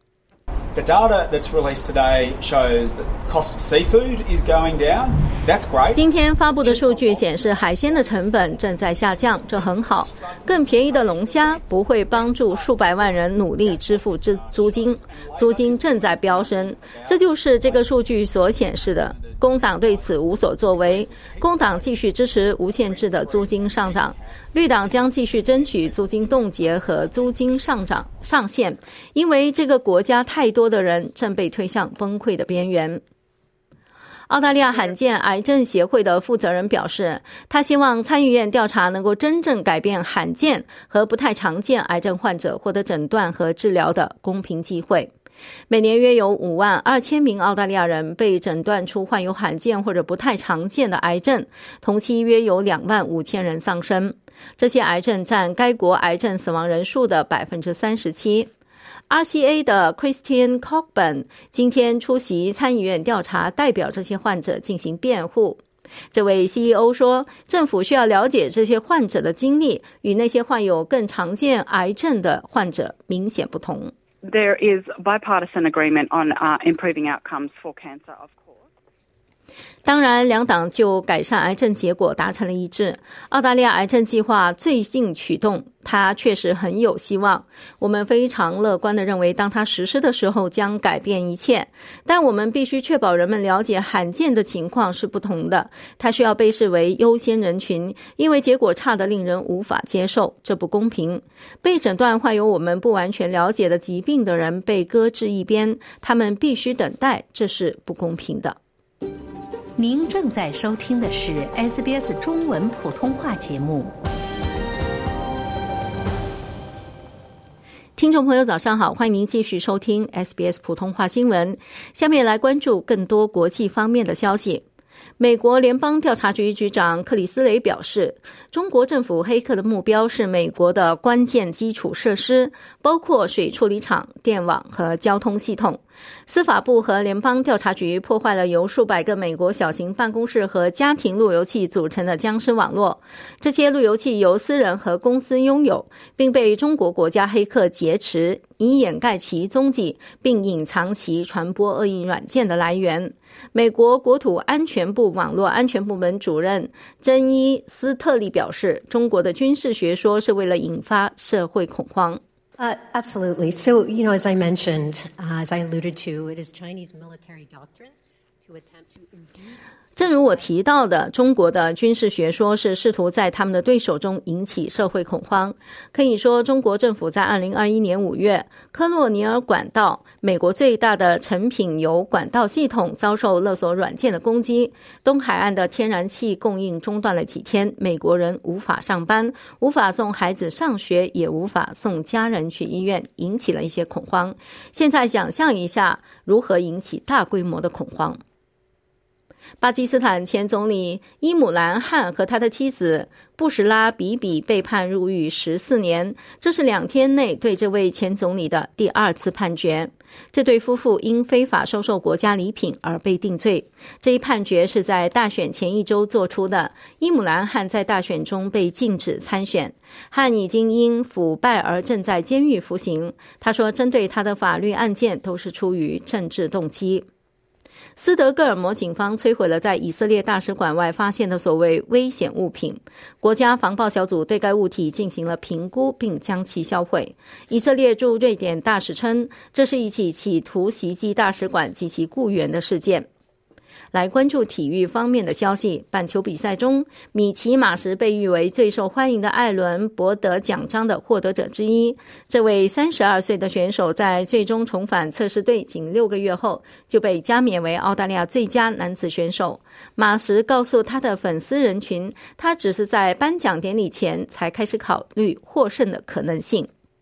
The data that's released today shows that cost of seafood is going down. That's great. 今天发布的数据显示，海鲜的成本正在下降，这很好。更便宜的龙虾不会帮助数百万人努力支付租租金，租金正在飙升。这就是这个数据所显示的。工党对此无所作为，工党继续支持无限制的租金上涨，绿党将继续争取租金冻结和租金上涨上限，因为这个国家太多的人正被推向崩溃的边缘。澳大利亚罕见癌症协会的负责人表示，他希望参议院调查能够真正改变罕见和不太常见癌症患者获得诊断和治疗的公平机会。每年约有五万二千名澳大利亚人被诊断出患有罕见或者不太常见的癌症，同期约有两万五千人丧生。这些癌症占该国癌症死亡人数的百分之三十七。RCA 的 Christian Cockburn 今天出席参议院调查，代表这些患者进行辩护。这位 CEO 说：“政府需要了解这些患者的经历，与那些患有更常见癌症的患者明显不同。” There is bipartisan agreement on uh, improving outcomes for cancer, of. 当然，两党就改善癌症结果达成了一致。澳大利亚癌症计划最近启动，它确实很有希望。我们非常乐观地认为，当它实施的时候将改变一切。但我们必须确保人们了解罕见的情况是不同的。它需要被视为优先人群，因为结果差得令人无法接受，这不公平。被诊断患有我们不完全了解的疾病的人被搁置一边，他们必须等待，这是不公平的。您正在收听的是 SBS 中文普通话节目。听众朋友，早上好，欢迎您继续收听 SBS 普通话新闻。下面来关注更多国际方面的消息。美国联邦调查局局长克里斯雷表示，中国政府黑客的目标是美国的关键基础设施，包括水处理厂、电网和交通系统。司法部和联邦调查局破坏了由数百个美国小型办公室和家庭路由器组成的僵尸网络。这些路由器由私人和公司拥有，并被中国国家黑客劫持，以掩盖其踪迹，并隐藏其传播恶意软件的来源。美国国土安全部网络安全部门主任珍伊斯特利表示，中国的军事学说是为了引发社会恐慌。Uh, absolutely. So, you know, as I mentioned, uh, as I alluded to, it is Chinese military doctrine to attempt to induce. 正如我提到的，中国的军事学说是试图在他们的对手中引起社会恐慌。可以说，中国政府在二零二一年五月，科洛尼尔管道（美国最大的成品油管道系统）遭受勒索软件的攻击，东海岸的天然气供应中断了几天，美国人无法上班，无法送孩子上学，也无法送家人去医院，引起了一些恐慌。现在想象一下，如何引起大规模的恐慌？巴基斯坦前总理伊姆兰汗和他的妻子布什拉比比被判入狱十四年，这是两天内对这位前总理的第二次判决。这对夫妇因非法收受国家礼品而被定罪。这一判决是在大选前一周做出的。伊姆兰汗在大选中被禁止参选，汗已经因腐败而正在监狱服刑。他说，针对他的法律案件都是出于政治动机。斯德哥尔摩警方摧毁了在以色列大使馆外发现的所谓危险物品。国家防爆小组对该物体进行了评估，并将其销毁。以色列驻瑞典大使称，这是一起企图袭击大使馆及其雇员的事件。来关注体育方面的消息。板球比赛中，米奇马什被誉为最受欢迎的艾伦博德奖章的获得者之一。这位三十二岁的选手在最终重返测试队仅六个月后，就被加冕为澳大利亚最佳男子选手。马什告诉他的粉丝人群，他只是在颁奖典礼前才开始考虑获胜的可能性。